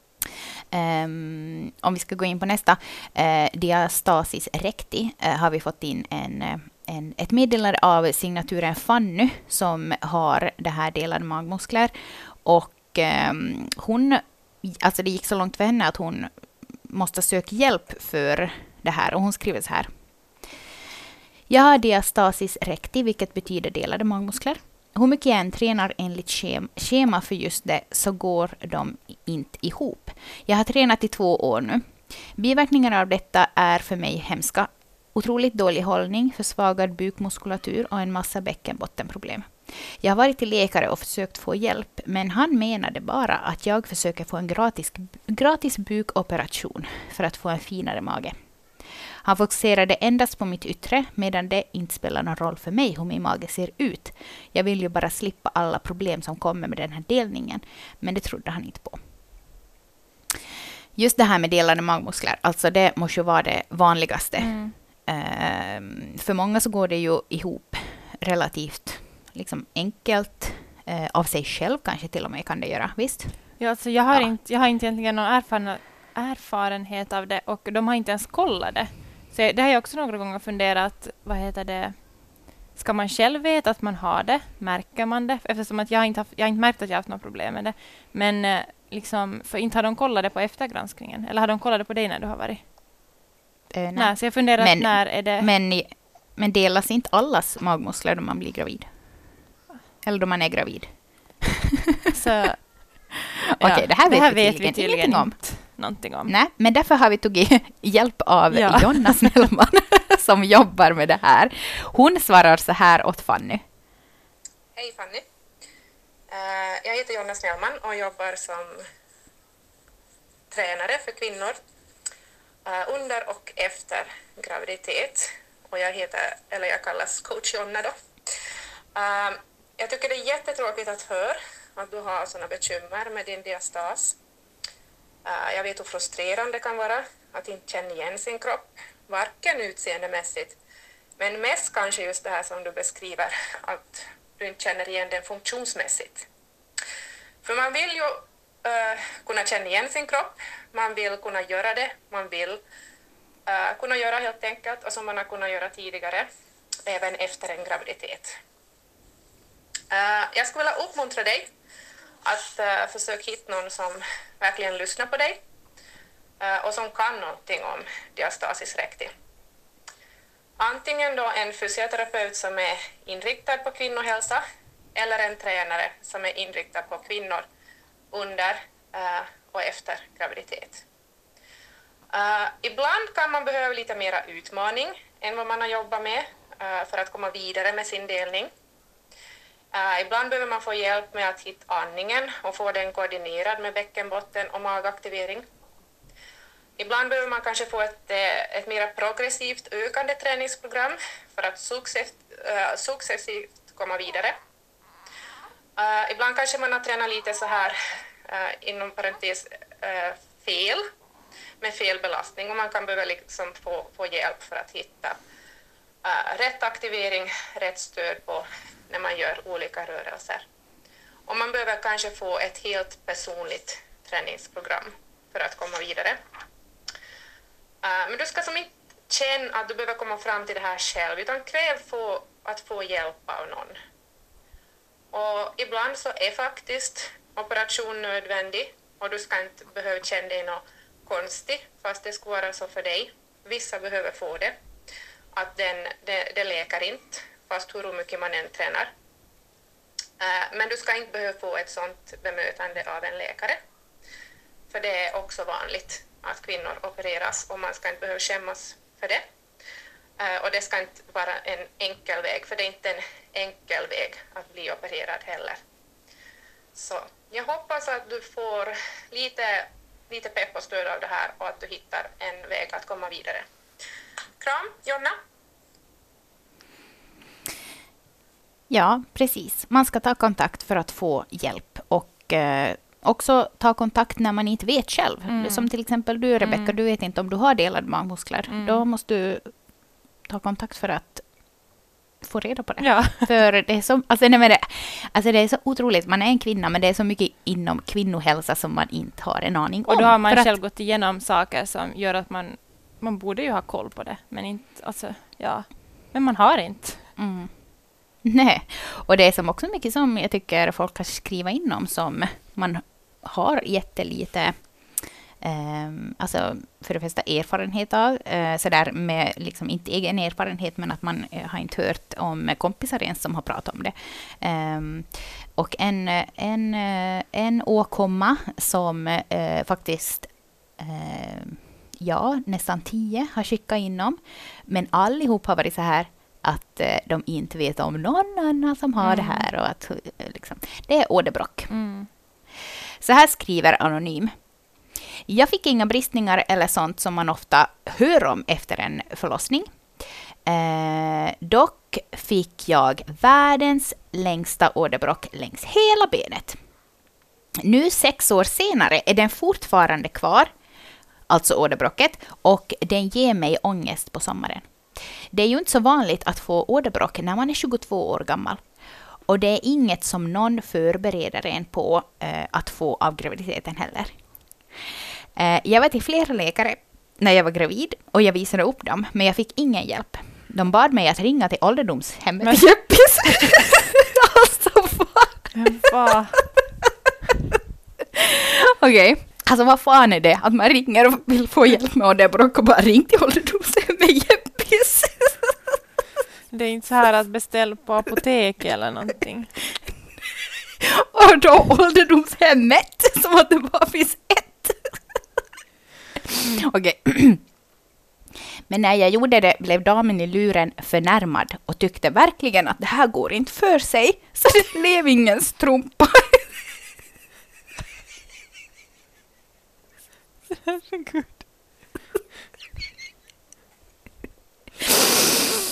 Ehm, om vi ska gå in på nästa. Uh, diastasis recti eh, har vi fått in en, en, ett meddelande av signaturen Fanny som har det här delade magmuskler. Och eh, hon, alltså det gick så långt för henne att hon måste söka hjälp för det här och hon skriver så här. Jag har diastasis recti, vilket betyder delade magmuskler. Hur mycket jag än tränar enligt schema för just det så går de inte ihop. Jag har tränat i två år nu. Biverkningar av detta är för mig hemska. Otroligt dålig hållning, försvagad bukmuskulatur och en massa bäckenbottenproblem. Jag har varit till läkare och försökt få hjälp, men han menade bara att jag försöker få en gratis, gratis bukoperation för att få en finare mage. Han fokuserade endast på mitt yttre, medan det inte spelar någon roll för mig hur min mage ser ut. Jag vill ju bara slippa alla problem som kommer med den här delningen, men det trodde han inte på. Just det här med delade magmuskler, alltså det måste ju vara det vanligaste. Mm. Uh, för många så går det ju ihop relativt liksom enkelt. Uh, av sig själv kanske till och med kan det göra, visst? Ja, alltså jag, har ja. inte, jag har inte egentligen någon erfarenhet, erfarenhet av det och de har inte ens kollat det. Så det har jag också några gånger funderat, vad heter det, ska man själv veta att man har det? Märker man det? Eftersom att jag inte haft, jag har inte märkt att jag har haft några problem med det. Men eh, liksom, för inte har de kollat det på eftergranskningen? Eller har de kollat det på dig när du har varit? Uh, nej. nej. så jag funderar, men, när är det... Men, men delas inte allas magmuskler då man blir gravid? Eller då man är gravid? så... Okej, okay, det här vet, det här vi, vet vi tydligen inte. Om någonting om. Nej, men därför har vi tagit hjälp av ja. Jonna Snellman som jobbar med det här. Hon svarar så här åt Fanny. Hej Fanny. Uh, jag heter Jonna Snellman och jobbar som tränare för kvinnor uh, under och efter graviditet. Och jag heter, eller jag kallas coach Jonna då. Uh, jag tycker det är jättetråkigt att höra att du har sådana bekymmer med din diastas. Eh, jag vet hur frustrerande det kan vara att inte känna igen sin kropp, varken utseendemässigt, men mest kanske just det här som du beskriver, att du inte känner igen den funktionsmässigt. För man vill ju uh, kunna känna igen sin kropp, man vill kunna göra det, man vill uh, kunna göra helt enkelt, och som man har kunnat göra tidigare, även efter en graviditet. Uh, jag skulle vilja uppmuntra dig att uh, försöka hitta någon som verkligen lyssnar på dig uh, och som kan någonting om diastasis recti. Antingen då en fysioterapeut som är inriktad på kvinnohälsa eller en tränare som är inriktad på kvinnor under uh, och efter graviditet. Uh, ibland kan man behöva lite mera utmaning än vad man har jobbat med uh, för att komma vidare med sin delning. Uh, ibland behöver man få hjälp med att hitta andningen och få den koordinerad med bäckenbotten och magaktivering. Ibland behöver man kanske få ett, eh, ett mer progressivt ökande träningsprogram för att successivt, uh, eh, successivt komma vidare. Uh, ibland kanske man har tränat lite så här, inom parentes, fel, med fel belastning och man kan behöva liksom få, få hjälp för att hitta rätt aktivering, rätt stöd på när man gör olika rörelser. Och man behöver kanske få ett helt personligt träningsprogram för att komma vidare. Eh, men du ska som inte känna att du behöver komma fram till det här själv, utan kräv få, att få hjälp av någon. Och ibland så är faktiskt operation nödvändig och du ska inte behöva känna dig något konstig, fast det skulle vara så för dig. Vissa behöver få det, att den, det, det läker inte fast hur mycket man än tränar. Eh, men du ska inte behöva få ett sådant bemötande av en läkare. För det är också vanligt att kvinnor opereras och man ska inte behöva skämmas för det. Eh, och det ska inte vara en enkel väg, för det är inte en enkel väg att bli opererad heller. Så jag hoppas att du får lite, lite pepp och stöd av det här och att du hittar en väg att komma vidare. Kram, Jonna! Ja, precis. Man ska ta kontakt för att få hjälp och eh, också ta kontakt när man inte vet själv. Mm. Som till exempel du, Rebecka, mm. du vet inte om du har delade magmuskler. Mm. Då måste du ta kontakt för att få reda på det. Ja. För det är, så, alltså, nej, det, alltså det är så otroligt. Man är en kvinna, men det är så mycket inom kvinnohälsa som man inte har en aning om. Och då har man själv att, gått igenom saker som gör att man, man borde ju ha koll på det, men inte, alltså, ja. Men man har inte. Mm. Nej, och det är som också mycket som jag tycker folk kan skriva in om som man har jättelite eh, alltså för det första erfarenhet av. Uh, sådär med, liksom inte egen erfarenhet, men att man uh, har inte hört om kompisar ens som har pratat om det. Eh, och en, en, eh, en åkomma som faktiskt ja, nästan tio har skickat in om. Men allihop har varit så här att eh, de inte vet om någon annan som har mm. det här. Och att, eh, liksom, det är åderbråck. Mm. Så här skriver Anonym. Jag fick inga bristningar eller sånt som man ofta hör om efter en förlossning. Eh, dock fick jag världens längsta åderbråck längs hela benet. Nu sex år senare är den fortfarande kvar, alltså åderbråcket, och den ger mig ångest på sommaren. Det är ju inte så vanligt att få åderbråck när man är 22 år gammal. Och det är inget som någon förbereder en på eh, att få av graviditeten heller. Eh, jag var till flera läkare när jag var gravid och jag visade upp dem, men jag fick ingen hjälp. De bad mig att ringa till ålderdomshemmet men... Jeppis. alltså vad? Okej. Okay. Alltså vad fan är det? Att man ringer och vill få hjälp med åderbråck och bara ring till ålderdomshemmet. Det är inte så här att beställa på apotek eller någonting. Och då ålderdomshemmet, som att det bara finns ett. Okej. Men när jag gjorde det blev damen i luren förnärmad och tyckte verkligen att det här går inte för sig, så det blev ingen strumpa. Herregud.